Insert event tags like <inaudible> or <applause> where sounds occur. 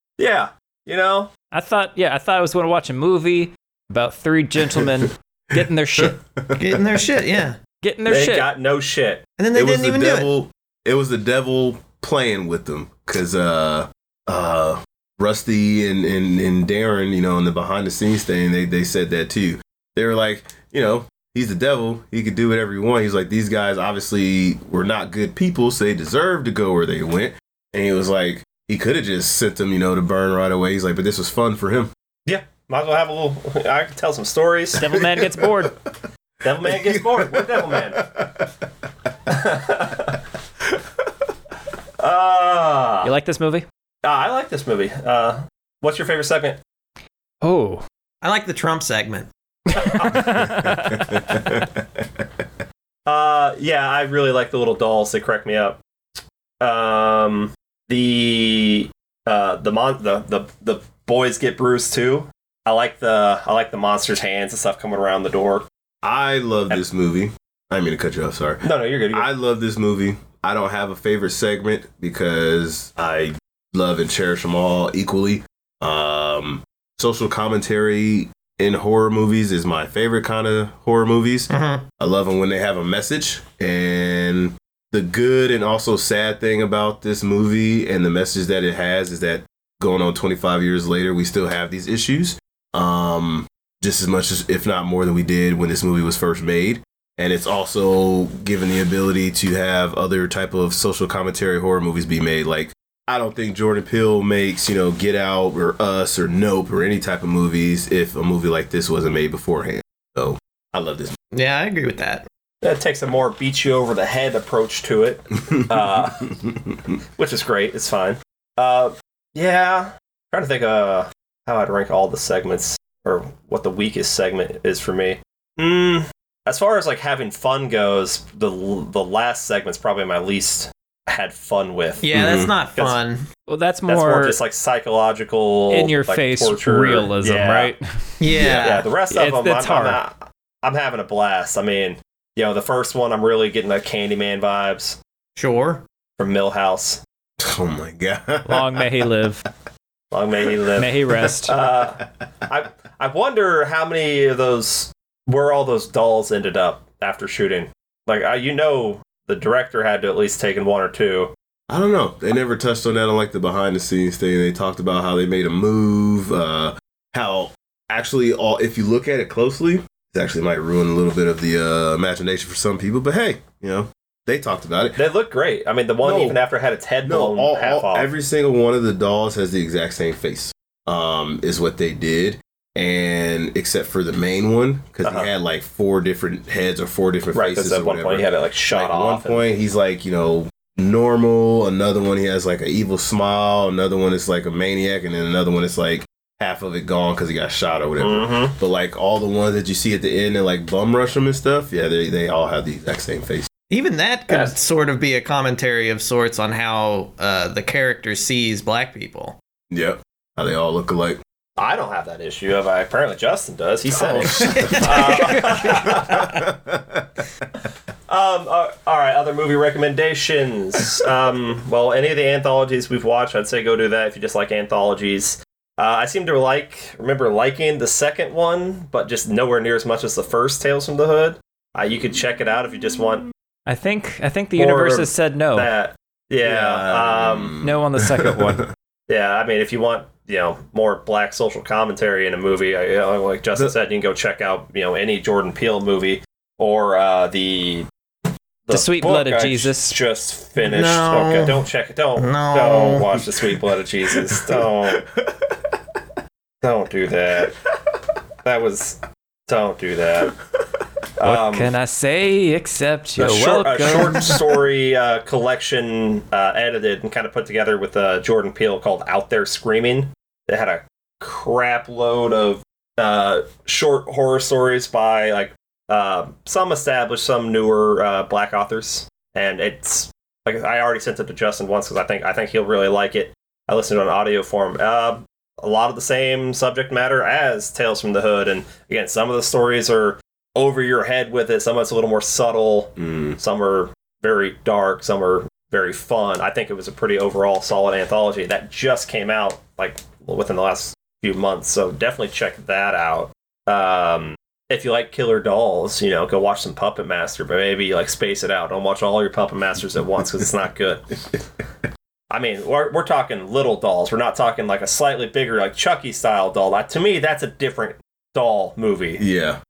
yeah. You know. I thought, yeah, I thought I was going to watch a movie about three <laughs> gentlemen getting their shit, Getting their shit, yeah. getting their they shit. got no shit. And then they it was didn't the even do it. devil. It. was the devil playing with them because uh uh Rusty and, and and Darren, you know, in the behind the scenes thing, they they said that too. They were like, you know. He's the devil. He could do whatever he want. He's like these guys obviously were not good people, so they deserved to go where they went. And he was like, he could have just sent them, you know, to burn right away. He's like, but this was fun for him. Yeah. Might as well have a little. I can tell some stories. Devil man gets bored. Devil man gets bored. We're Devil man. <laughs> Ah. You like this movie? Ah, I like this movie. Uh, what's your favorite segment? <laughs> Oh, I like the Trump segment. Uh, yeah, I really like the little dolls. They crack me up. Um, the uh, the mon the, the the boys get bruised too. I like the I like the monster's hands and stuff coming around the door. I love this movie. I mean to cut you off, sorry. No, no, you're good. You're good. I love this movie. I don't have a favorite segment because I love and cherish them all equally. Um, social commentary in horror movies is my favorite kind of horror movies. Mhm. Mm-hmm. I love them when they have a message. And the good and also sad thing about this movie and the message that it has is that going on 25 years later, we still have these issues. Um, just as much as, if not more than we did when this movie was first made. And it's also given the ability to have other type of social commentary horror movies be made. Like, I don't think Jordan Peele makes, you know, Get Out or Us or Nope or any type of movies if a movie like this wasn't made beforehand. So I love this Yeah, I agree with that. That takes a more beat you over the head approach to it, Uh, which is great. It's fine. Uh, yeah, trying to think uh how I'd rank all the segments or what the weakest segment is for me. Mm, as far as like having fun goes, the the last segment's probably my least had fun with. Yeah, that's Mhm. not Mm-hmm. That's- fun. well, that's more, That's more, just like psychological, in your like, face torture. realism, Yeah. right? Yeah. Yeah, the rest of It's- them, it's I'm, I'm, hard. not- I'm having a blast. I mean, you know, the first one, I'm really getting the Candyman vibes Sure. from Millhouse. <laughs> Oh my god! Long may he <laughs> live. Long may he live. May he rest. Uh, <laughs> I I wonder how many of those where all those dolls ended up after shooting. Like I, you know, the director had to at least taken one or two. I don't know. They never touched on that on like the behind the scenes thing. They talked about how they made a move, uh, how actually all if you look at it closely, it actually might ruin a little bit of the uh, imagination for some people. But hey, you know, they talked about it. They look great. I mean, the one No. even after had its head No, blown all, half all off. every single one of the dolls has the exact same face. Um, is what they did, and except for the main one because Uh-huh. he had like four different heads or four different right, faces. because or at one whatever. point he had it like shot like off. one point he's like you know normal another one he has like an evil smile another one is like a maniac and then another one is like half of it gone because he got shot or whatever hmm but like all the ones that you see at the end and like bum rush them and stuff yeah they, they all have the exact same face Even that could Yes. sort of be a commentary of sorts on how uh, the character sees black people. yep how they all look alike I don't have that issue. Have I? Apparently, Justin does. He said <laughs> Oh, it. shit. Um, uh, all right, other movie recommendations. um, well, any of the anthologies we've watched, I'd say go do that if you just like anthologies. Uh, I seem to like, remember liking the second one, but just nowhere near as much as the first Tales from the Hood. Uh, you could check it out if you just want I think I think the Or universe has said no. that. Yeah. Um, <laughs> No on the <laughs> second one. yeah. I mean, if you want, you know, more black social commentary in a movie, I, you know, like Justin The- said, you can go check out, you know, any Jordan Peele movie or uh, the The, Sweet book Blood of I Jesus. Just finished. No. Okay, don't check it. Don't. No. Don't watch the Sweet Blood of <laughs> Jesus. Don't. don't do that. That was. Don't do that. Um, Can I say except you're a, short, a welcome? short story uh, collection uh, edited and kind of put together with uh, Jordan Peele called Out There Screaming. It had a crap load of uh, short horror stories by like uh, some established, some newer uh, black authors, and it's like I already sent it to Justin once because I think I think he'll really like it. I listened to an audio form. Uh, a lot of the same subject matter as Tales from the Hood, and again, some of the stories are over your head with it. Some of it's a little more subtle. Mm. Some are very dark, some are very fun. I think it was a pretty overall solid anthology that just came out like within the last few months. So definitely check that out. Um, if you like Killer Dolls, you know, go watch some Puppet Master, but maybe like space it out. Don't watch all your Puppet Masters at once because it's not good. I mean, we're, we're talking little dolls. We're not talking like a slightly bigger, like Chucky style doll. Like, to me, that's a different doll movie. Yeah.